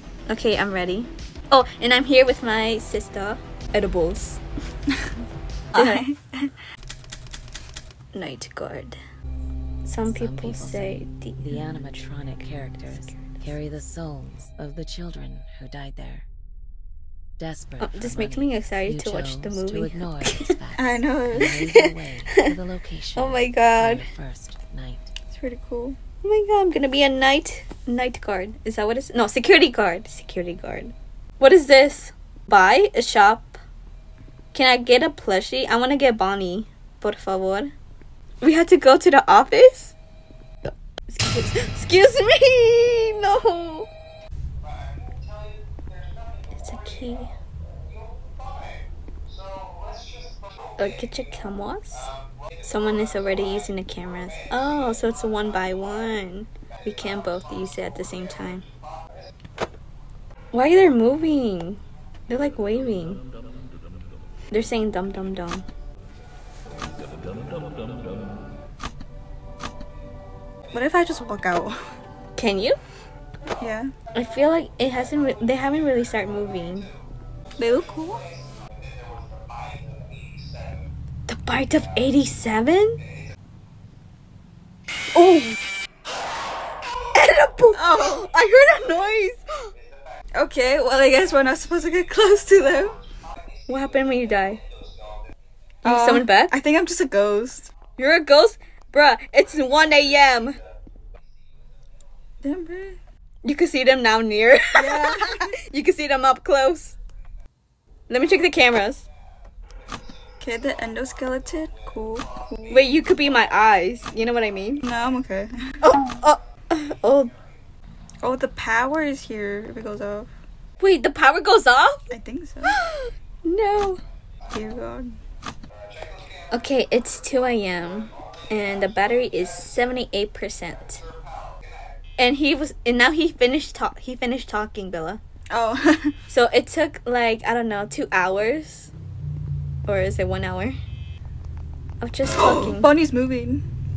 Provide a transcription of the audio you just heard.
Okay, I'm ready. Oh, and I'm here with my sister, Edibles. Hi. Night Guard. Some people say the the animatronic characters carry the souls of the children who died there. Desperate. Oh, this makes me excited to watch the movie. ignore these facts I know. and made your way to the location. Oh my god. first night. It's pretty cool. Oh my god, I'm gonna be a night night guard. Is that what it's no security guard. Security guard. What is this? Buy a shop. Can I get a plushie? I wanna get Bonnie. Por favor. We had to go to the office? Excuse, excuse me! No! It's a key. Uh, get your cameras? Someone is already using the cameras. Oh, so it's a one by one. We can't both use it at the same time. Why are they moving? They're like waving. They're saying dum dum dum. What if I just walk out? Can you? Yeah. I feel like it hasn't. Re- they haven't really started moving. They look cool. The bite of eighty-seven. Oh. Edible. Oh, I heard a noise. Okay, well I guess we're not supposed to get close to them. What happened when you die? You Um, summoned back? I think I'm just a ghost. You're a ghost, bruh. It's one a.m. Damn, bro. You can see them now near. Yeah. you can see them up close. Let me check the cameras. Okay, the endoskeleton. Cool. Cool. Wait, you could be my eyes. You know what I mean? No, I'm okay. Oh, oh, oh. Oh, the power is here if it goes off. Wait, the power goes off? I think so. no. Dear God. Okay, it's 2 a.m. and the battery is 78%. And he was and now he finished talk he finished talking, Bella. Oh. So it took like I don't know, 2 hours or is it 1 hour? Of just talking. Bonnie's moving.